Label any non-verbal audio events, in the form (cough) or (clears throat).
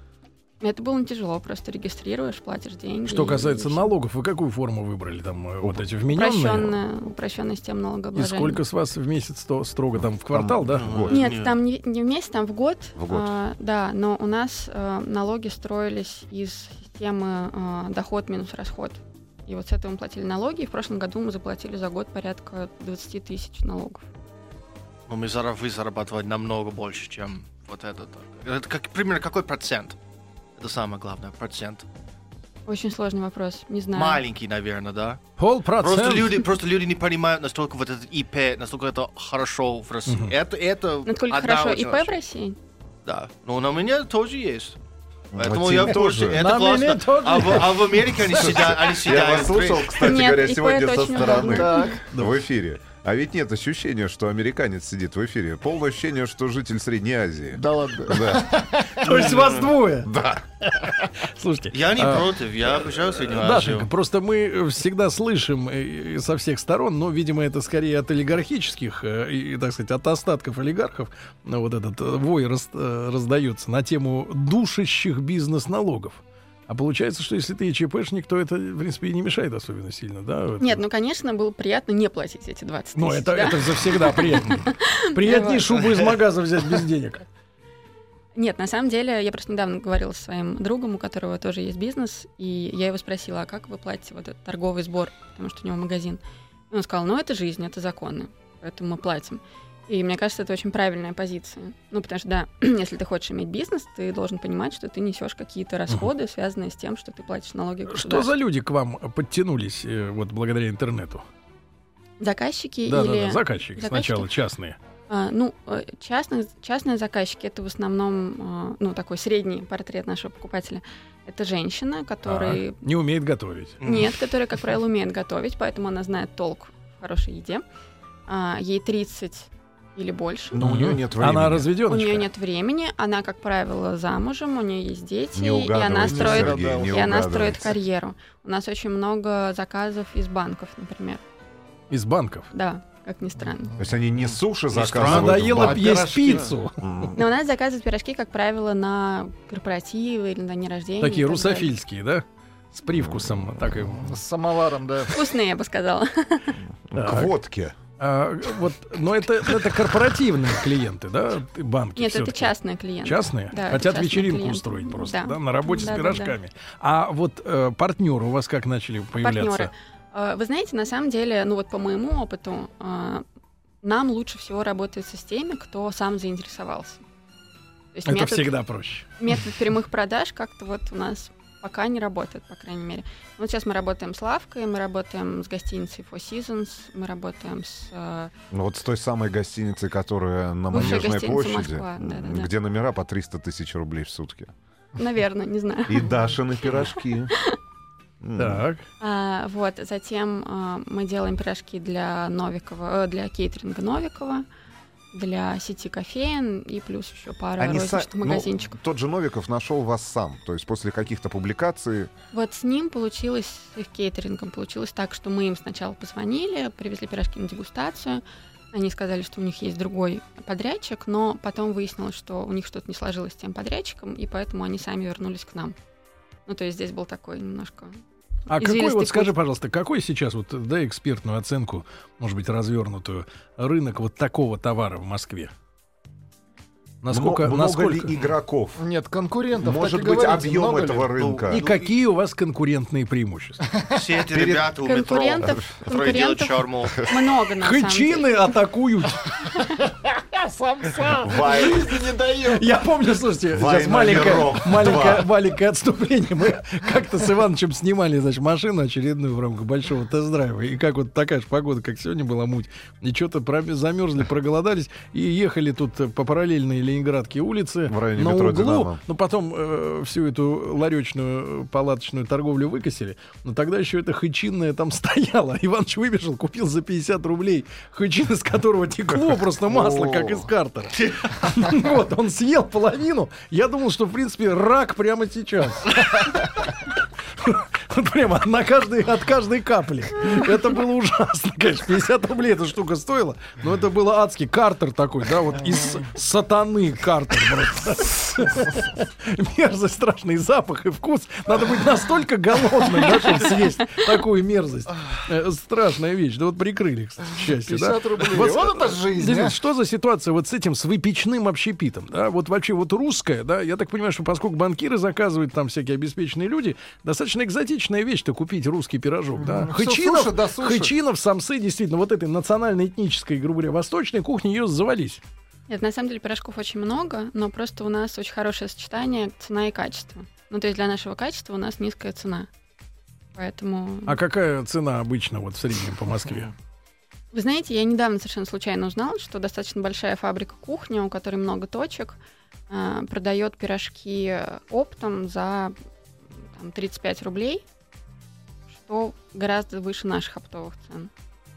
Это было не тяжело, просто регистрируешь, платишь деньги. Что касается и налогов, вы какую форму выбрали? Там э, вот эти вмененные? Упрощенная, упрощенная система И налогообложения. сколько с вас в месяц то строго? Там в квартал, да? ну, год. Нет, Нет. там не, не в месяц, там в год. В год. А, да, но у нас э, налоги строились из системы э, доход минус расход. И вот с этого мы платили налоги. И в прошлом году мы заплатили за год порядка 20 тысяч налогов. Но Ну, мы зара- вы зарабатывать намного больше, чем вот это. так. Это как, примерно какой процент? Это самое главное, процент. Очень сложный вопрос, не знаю. Маленький, наверное, да? Просто Полпроцента. люди, просто люди не понимают, настолько вот этот ИП, насколько это хорошо в России. Мгм. Это, это Насколько одна хорошо очень- ИП в России? Да. Но на меня тоже есть. Поэтому Вот я тебе тоже. тоже. Это На меня классно. тоже. А в, а в Америке они сидят, они Я сидят. вас слушал, (laughs) кстати Нет, говоря, и сегодня поэт со очень стороны удобно. в эфире. А ведь нет ощущения, что американец сидит в эфире. Полное ощущение, что житель Средней Азии. Да ладно. То есть вас двое. Да. (laughs) Слушайте. Я не а, против, я обожаю Среднюю Дашенька, Азию. просто мы э, всегда слышим э, э, со всех сторон, но, видимо, это скорее от олигархических, э, и, так сказать, от остатков олигархов, ну, вот этот э, вой рас- э, раздается на тему душащих бизнес-налогов. А получается, что если ты ЧПшник, то это, в принципе, и не мешает особенно сильно, да? Вот. Нет, ну, конечно, было приятно не платить эти 20 тысяч. Ну, это, да. Ну это завсегда (laughs) приятно. Приятнее Вот. шубу из магаза взять без денег. Нет, на самом деле, я просто недавно говорила со своим другом, у которого тоже есть бизнес, и я его спросила, а как вы платите вот этот торговый сбор, потому что у него магазин. И он сказал, ну это жизнь, это законы, поэтому мы платим. И мне кажется, это очень правильная позиция. Ну, потому что, да, (clears throat) если ты хочешь иметь бизнес, ты должен понимать, что ты несешь какие-то расходы, связанные с тем, что ты платишь налоги Что государству. за люди к вам подтянулись э, вот благодаря интернету? Заказчики Да, да, или... да, заказчики заказчики? сначала, частные. А, ну, э, частные, частные заказчики это в основном, э, ну, такой средний портрет нашего покупателя. Это женщина, которой Ага. а Не умеет готовить. Нет, которая, как правило, умеет готовить, поэтому она знает толк в хорошей еде. А, ей 30 или больше. Но Ну, у нее нет Она времени. У разведеночка. нее нет времени, она, как правило, замужем, у нее есть дети, Не и она угадывайте, строит, Сергей, не и она строит угадывайте. карьеру. У нас очень много заказов из банков, например. Из банков. Да, как ни странно. То есть они не суши заказывают. Надоело в банк. есть пирожки. пиццу. М. Но у нас заказывают пирожки, как правило, на корпоративы или на дни рождения. Такие и так далее. русофильские, да? С привкусом. Так и... С самоваром, да. Вкусные, я бы сказала. К водке. А, вот, но это, это корпоративные клиенты, да? ты- Банки. Нет, это всё-таки. частные клиенты. Частные? Да, это Хотят частные вечеринку клиенты. устроить просто, Да. да, на работе с Да, да, да. пирожками. А вот э, партнеры у вас как начали появляться? партнеры. Э, Вы знаете, на самом деле, ну вот по моему опыту, э, нам лучше всего работается с теми, кто сам заинтересовался. То есть Это метод, всегда проще. метод прямых продаж как-то вот у нас пока не работает, по крайней мере. Вот сейчас мы работаем с Лавкой, мы работаем с гостиницей Four Seasons, мы работаем с... э, Ну вот с той самой гостиницы, которая на Бывшая Манежной гостиница площади, Москва, м, да-да-да. где номера по 300 тысяч рублей в сутки. наверное, не знаю. И Дашины пирожки. М. Так. А, вот, затем а, мы делаем пирожки для Новикова, э, для кейтеринга Новикова, для сети кофеин и плюс еще пара Они са- розничных ну, магазинчиков. тот же Новиков нашел вас сам. То есть после каких-то публикаций Вот с ним получилось, с их кейтерингом получилось так, что мы им сначала позвонили, привезли пирожки на дегустацию. Они сказали, что у них есть другой подрядчик, но потом выяснилось, что у них что-то не сложилось с тем подрядчиком, и поэтому они сами вернулись к нам. Ну, то есть здесь был такой немножко А какой, извилистый вот путь. скажи, пожалуйста, какой сейчас, вот дай экспертную оценку, может быть, развернутую, рынок вот такого товара в Москве? Насколько, Мно- много А насколько... ли игроков? Нет, конкурентов. Может так и быть, говорится, объем много ли? этого рынка? И какие у вас конкурентные преимущества? Все эти Перед- ребята у метро, Конкурентов- которые делают конкурентов. шарму. Много на самом Хычины деле. атакуют. Вай- Я помню, слушайте, сейчас Война маленькое, миров. маленькое, маленькое отступление. Мы как-то с Иванычем снимали, значит, машину очередную в рамках большого тест-драйва. И как вот такая же погода, как сегодня была муть. И что-то замерзли, проголодались. И ехали тут э, по параллельной Ленинградке улице. В районе на метро углу. «Динамо». Но потом э, всю эту ларечную, э, палаточную торговлю выкосили. Но тогда еще это хычинное там (laughs) стояло. Иваныч выбежал, купил за 50 рублей хычин, из которого текло просто масло, как из картера. (laughs) Вот, он съел половину. Я думал, что, в принципе, рак прямо сейчас. (laughs) Вот Прямо на каждой, от каждой капли. Это было ужасно, конечно. 50 рублей эта штука стоила, но это было адский картер такой, да, вот из сатаны картер. просто. (laughs) Мерзость, страшный запах и вкус. Надо быть настолько голодным, да, чтобы съесть такую мерзость. Э, Страшная вещь. Да вот прикрыли, кстати, к счастью, да. 50 рублей. Вот Вот, это жизнь. Действительно, а. что за ситуация вот с этим, с выпечным общепитом, да, вот вообще вот русская, да, я так понимаю, что поскольку банкиры заказывают там всякие обеспеченные люди, достаточно экзотичная вещь-то купить русский пирожок, да. Ну, Всё Хычинов, суши да суши. Хычинов, самсы, действительно, вот этой национально-этнической, грубо говоря, восточной кухни ее завались. Нет, на самом деле пирожков очень много, но просто у нас очень хорошее сочетание цена и качество. Ну, то есть для нашего качества у нас низкая цена. Поэтому... А какая цена обычно вот в среднем по Москве? Вы знаете, я недавно совершенно случайно узнала, что достаточно большая фабрика кухня, у которой много точек, э, продает пирожки оптом за там, 35 рублей, что гораздо выше наших оптовых цен.